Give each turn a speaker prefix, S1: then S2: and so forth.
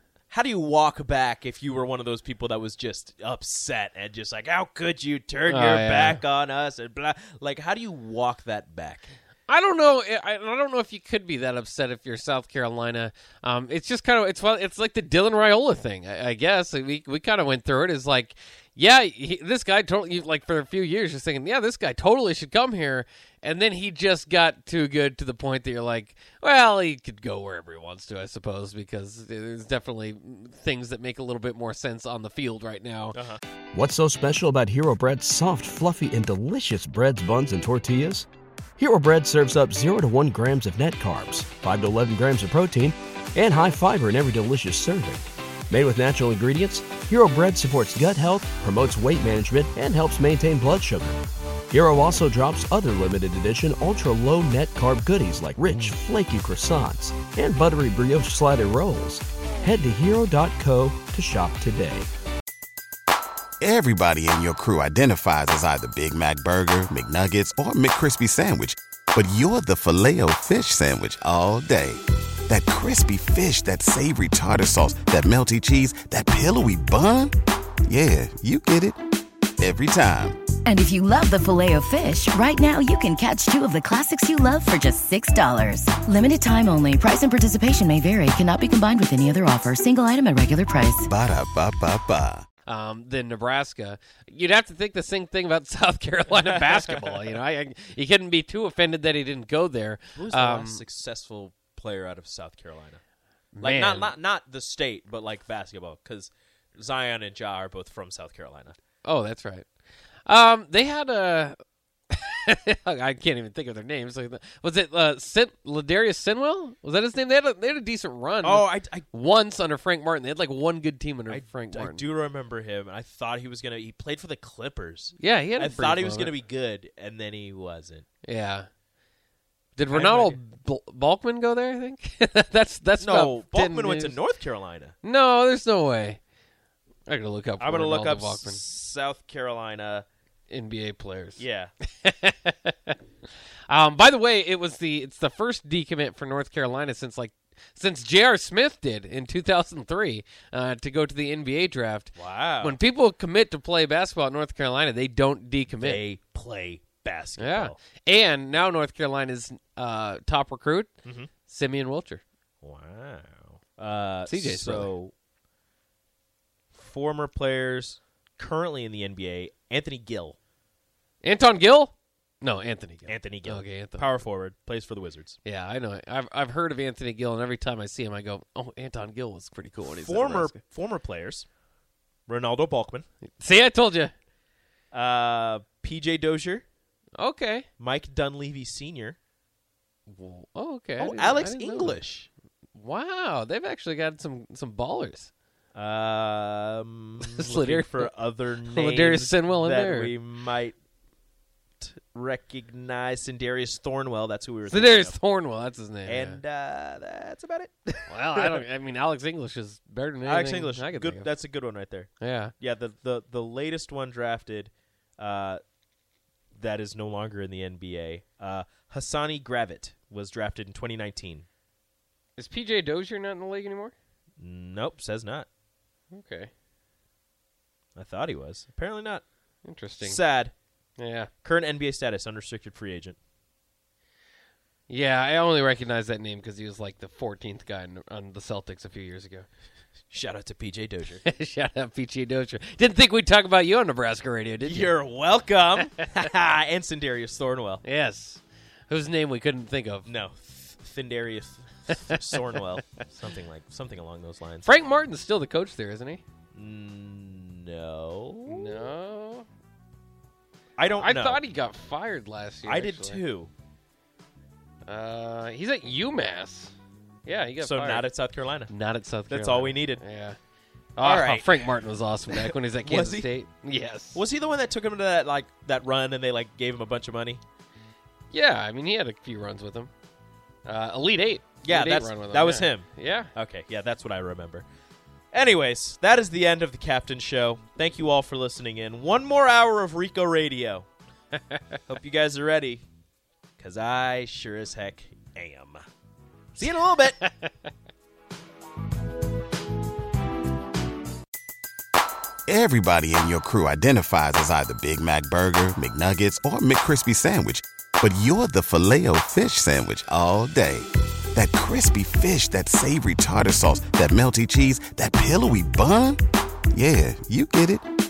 S1: How do you walk back if you were one of those people that was just upset and just like, how could you turn
S2: Oh,
S1: your
S2: yeah.
S1: back on us and blah? Like, how do you walk that back?
S2: I don't know. eh, I I don't know if you could be that upset if you're South Carolina. Um, it's just kind of it's well, it's like the Dylan Raiola thing, I, I guess. We we kind of went through it. Is like, yeah, he, this guy totally like for a few years, just thinking, yeah, this guy totally should come here, and then he just got too good to the point that you're like, well, he could go wherever he wants to, I suppose, because there's definitely things that make a little bit more sense on the field right now.
S3: What's so special about Hero Bread's soft, fluffy, and delicious breads, buns, and tortillas? Hero Bread serves up 0 to 1 grams of net carbs, 5 to 11 grams of protein, and high fiber in every delicious serving. Made with natural ingredients, Hero Bread supports gut health, promotes weight management, and helps maintain blood sugar. Hero also drops other limited edition ultra low net carb goodies like rich, flaky croissants and buttery brioche slider rolls. Head to hero.co to shop today.
S4: Everybody in your crew identifies as either Big Mac Burger, McNuggets, or McCrispy Sandwich. But you're the filet fish Sandwich all day. That crispy fish, that savory tartar sauce, that melty cheese, that pillowy bun. Yeah, you get it. Every time.
S5: And if you love the filet of fish, right now you can catch two of the classics you love for just $6. Limited time only. Price and participation may vary. Cannot be combined with any other offer. Single item at regular price.
S4: Ba-da-ba-ba-ba.
S2: um, than Nebraska. You'd have to think the same thing about South Carolina basketball. You know, I, I, you couldn't be too offended that he didn't go there.
S1: Who's the
S2: Um,
S1: last successful player out of South Carolina? Like
S2: man.
S1: not not not the state, but like basketball, because Zion and Ja are both from South Carolina.
S2: Oh, that's right. Um, they had a. I can't even think of their names. Like, Was it uh, Sin- Ladarius Sinwell? Was that his name? They had a, they had a decent run.
S1: Oh, I
S2: once under Frank Martin, they had like one good team under
S1: I,
S2: Frank
S1: I
S2: Martin.
S1: do remember him, and I thought he was gonna. He played for the Clippers.
S2: Yeah, he had. a
S1: I
S2: brief
S1: thought he was gonna
S2: moment.
S1: be good, and then he wasn't.
S2: Yeah. Did
S1: have no
S2: Ronaldo
S1: idea.
S2: Bul- Balkman go there? I think that's that's
S1: No,
S2: about 10
S1: Balkman went to
S2: news.
S1: North Carolina.
S2: No, there's no way. I gotta look up.
S1: I'm gonna look
S2: Ronaldo
S1: up
S2: Balkman
S1: South Carolina.
S2: NBA players.
S1: Yeah,
S2: Um. By the way, it was the it's the first decommit for North Carolina since like since J.R. Smith did in 2003 uh, to go to the NBA draft.
S1: Wow.
S2: When people commit to play basketball at North Carolina, they don't decommit.
S1: they play
S2: yeah.
S1: basketball.
S2: And now North Carolina's uh, top recruit,
S1: Mm-hmm.
S2: Simeon Wilcher.
S1: Wow. Uh,
S2: CJ's
S1: so former players currently in the NBA: Anthony Gill,
S2: Anton Gill? No, Anthony Gill.
S1: Anthony Gill,
S2: Okay, Anthony.
S1: power forward, plays for the Wizards.
S2: Yeah, I know. I've I've heard of Anthony Gill, and every time I see him, I go, "Oh, Anton Gill was pretty cool." When he's at
S1: Former
S2: Nebraska."
S1: former players: Ronaldo Balkman,
S2: See, I told you.
S1: uh, PJ Dozier,
S2: Okay.
S1: Mike Dunleavy Senior,
S2: Well, oh, okay. I
S1: oh
S2: didn't- I
S1: Alex
S2: didn't know that.
S1: English.
S2: Wow, they've actually got some some ballers.
S1: Um,
S2: Is
S1: looking
S2: Ladarius-
S1: for other names
S2: Ladarius Sinwell in
S1: that
S2: there?
S1: we might recognize. Sindarius Thornwell, that's who we were.
S2: So
S1: thinking
S2: there's
S1: of.
S2: Thornwell. That's his name.
S1: And uh, that's about it.
S2: yeah. well, I don't. I mean, Alex English is better than anything
S1: Alex English,
S2: I could
S1: good.
S2: think of.
S1: That's a good one right there.
S2: yeah.
S1: Yeah, the the the latest one drafted, uh, that is no longer in the NBA. Uh, Hassani Gravit was drafted in 2019.
S2: Is PJ Dozier not in the league anymore?
S1: Nope, says not.
S2: Okay.
S1: I thought he was. Apparently not.
S2: Interesting.
S1: Sad.
S2: yeah.
S1: Current NBA status: unrestricted free agent.
S2: Yeah, I only recognize that name because he was like the 14th guy on, on the Celtics a few years ago.
S1: Shout out to PJ Dozier.
S2: Shout out PJ Dozier. Didn't think we'd talk about you on Nebraska radio, did you?
S1: You're welcome. and Sindarius Thornwell.
S2: yes. Whose name we couldn't think of.
S1: No, Thindarius Thornwell. something like something along those lines.
S2: Frank Martin's still the coach there, isn't he?
S1: No.
S2: No.
S1: I don't
S2: I
S1: know.
S2: thought he got fired last year.
S1: I did
S2: actually.
S1: too.
S2: Uh, he's at UMass. Yeah, he got
S1: So
S2: fired.
S1: not at South Carolina.
S2: not at South Carolina.
S1: That's all we needed.
S2: Yeah.
S1: All
S2: Oh,
S1: right.
S2: Frank Martin was awesome back when he was at
S1: Was
S2: Kansas
S1: he?
S2: State. Yes.
S1: Was he the one that took him to that like that run and they like gave him a bunch of money?
S2: Yeah, I mean, he had a few runs with him. Uh, Elite Eight.
S1: Yeah,
S2: Elite Eight
S1: that's-
S2: run with him,
S1: that was
S2: yeah.
S1: him.
S2: Yeah.
S1: Okay, yeah, that's what I remember. Anyways, that is the end of the Captain Show. Thank you all for listening in. One more hour of Rico Radio. Hope you guys are ready, because I sure as heck am. See you in a little bit.
S4: Everybody in your crew identifies as either Big Mac Burger, McNuggets, or McCrispy Sandwich. But you're the filet fish Sandwich all day. That crispy fish, that savory tartar sauce, that melty cheese, that pillowy bun. Yeah, you get it.